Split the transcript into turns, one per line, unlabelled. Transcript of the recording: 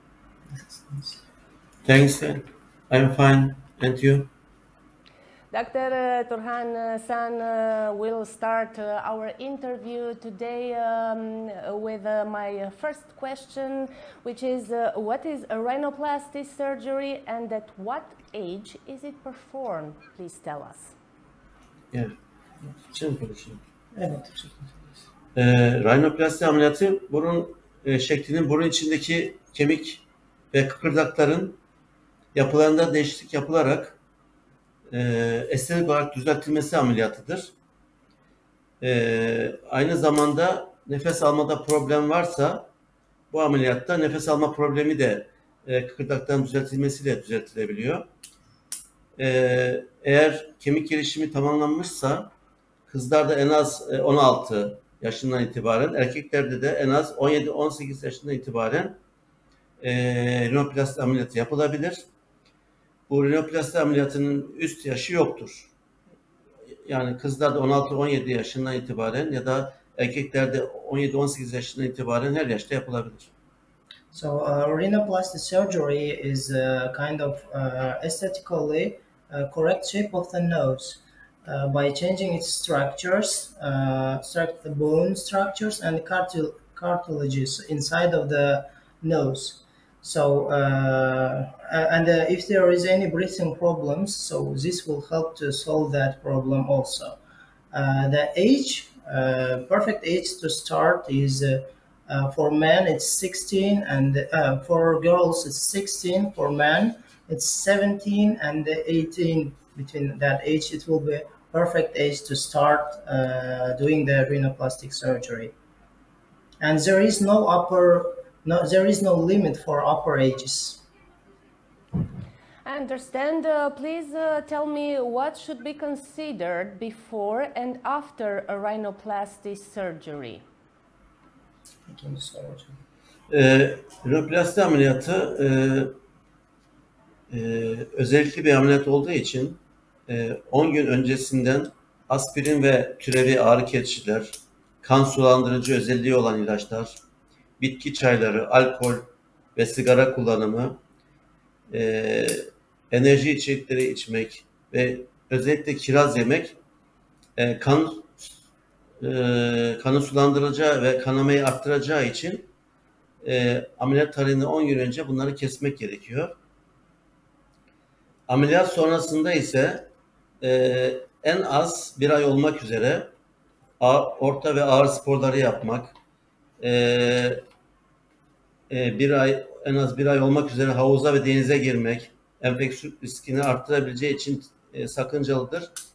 Thanks. I'm fine. And you?
Dr. Turhan San uh, will start our interview today um, with my first question, which is what is a rhinoplasty surgery and at what age is it performed? Please tell us.
Yeah. Evet. Ee, rhinoplasti ameliyatı burun e, şeklinin burun içindeki kemik ve kıkırdakların yapılarında değişiklik yapılarak e, estetik olarak düzeltilmesi ameliyatıdır. E, aynı zamanda nefes almada problem varsa bu ameliyatta nefes alma problemi de e, kıkırdaktan düzeltilmesiyle düzeltilebiliyor. E, eğer kemik gelişimi tamamlanmışsa kızlarda en az 16 yaşından itibaren, erkeklerde de en az 17-18 yaşından itibaren e, rinoplasti ameliyatı yapılabilir bu rinoplasti ameliyatının üst yaşı yoktur. Yani kızlarda 16-17 yaşından itibaren ya da erkeklerde 17-18 yaşından itibaren her yaşta yapılabilir.
So uh, rhinoplasty surgery is a kind of uh, aesthetically uh, correct shape of the nose uh, by changing its structures, uh, the bone structures and cartil cartilages inside of the nose. So, uh, and uh, if there is any breathing problems, so this will help to solve that problem also. Uh, the age, uh, perfect age to start is uh, uh, for men it's 16 and for girls it's 16 for men it's 17 and 18 between that age it will be perfect age to start doing the rhinoplastic surgery and there is no upper no, there is no limit for upper ages.
I understand. Uh, please uh, tell me what should be considered before and after a rhinoplasty surgery.
Ee, rinoplasti ameliyatı e, e, özellikle bir ameliyat olduğu için e, 10 gün öncesinden aspirin ve türevi ağrı kesiciler, kan sulandırıcı özelliği olan ilaçlar, bitki çayları, alkol ve sigara kullanımı, e, enerji içecekleri içmek ve özellikle kiraz yemek e, kan e, kanı sulandıracağı ve kanamayı arttıracağı için e, ameliyat tarihine 10 gün önce bunları kesmek gerekiyor. Ameliyat sonrasında ise e, en az bir ay olmak üzere orta ve ağır sporları yapmak, e, e, bir ay en az bir ay olmak üzere havuza ve denize girmek enfeksiyon riskini arttırabileceği için e, sakıncalıdır.